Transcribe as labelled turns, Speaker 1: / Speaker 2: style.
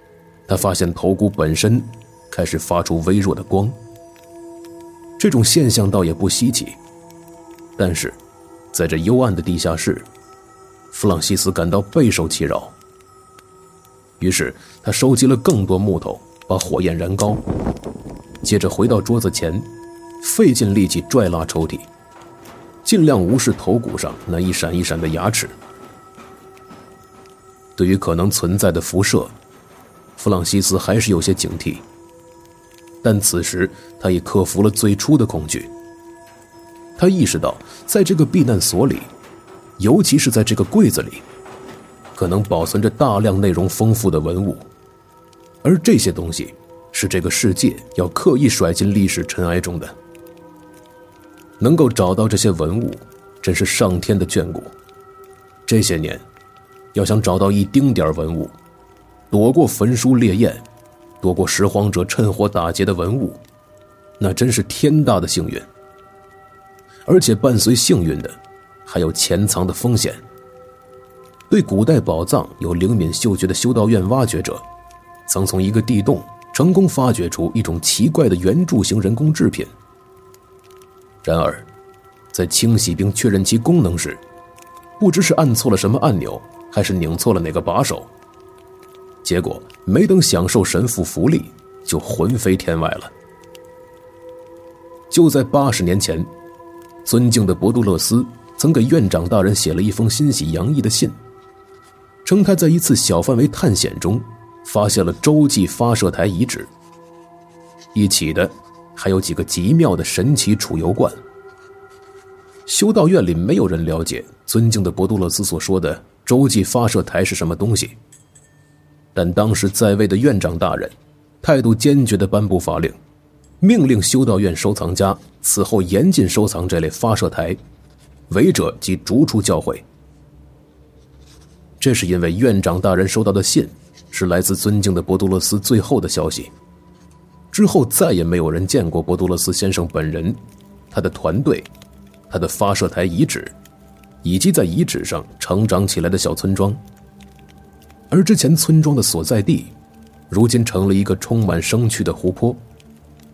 Speaker 1: 他发现头骨本身开始发出微弱的光。这种现象倒也不稀奇，但是在这幽暗的地下室，弗朗西斯感到备受其扰。于是他收集了更多木头，把火焰燃高，接着回到桌子前，费尽力气拽拉抽屉，尽量无视头骨上那一闪一闪的牙齿。对于可能存在的辐射，弗朗西斯还是有些警惕。但此时他已克服了最初的恐惧。他意识到，在这个避难所里，尤其是在这个柜子里，可能保存着大量内容丰富的文物，而这些东西是这个世界要刻意甩进历史尘埃中的。能够找到这些文物，真是上天的眷顾。这些年，要想找到一丁点儿文物，躲过焚书烈焰，躲过拾荒者趁火打劫的文物，那真是天大的幸运。而且伴随幸运的，还有潜藏的风险。对古代宝藏有灵敏嗅觉的修道院挖掘者，曾从一个地洞成功发掘出一种奇怪的圆柱形人工制品。然而，在清洗并确认其功能时，不知是按错了什么按钮，还是拧错了哪个把手，结果没等享受神父福利，就魂飞天外了。就在八十年前，尊敬的博杜勒斯曾给院长大人写了一封欣喜洋溢的信，称他在一次小范围探险中发现了洲际发射台遗址，一起的还有几个极妙的神奇储油罐。修道院里没有人了解尊敬的博杜勒斯所说的洲际发射台是什么东西。但当时在位的院长大人态度坚决地颁布法令，命令修道院收藏家此后严禁收藏这类发射台，违者即逐出教会。这是因为院长大人收到的信是来自尊敬的博杜勒斯最后的消息，之后再也没有人见过博杜勒斯先生本人、他的团队、他的发射台遗址，以及在遗址上成长起来的小村庄。而之前村庄的所在地，如今成了一个充满生趣的湖泊。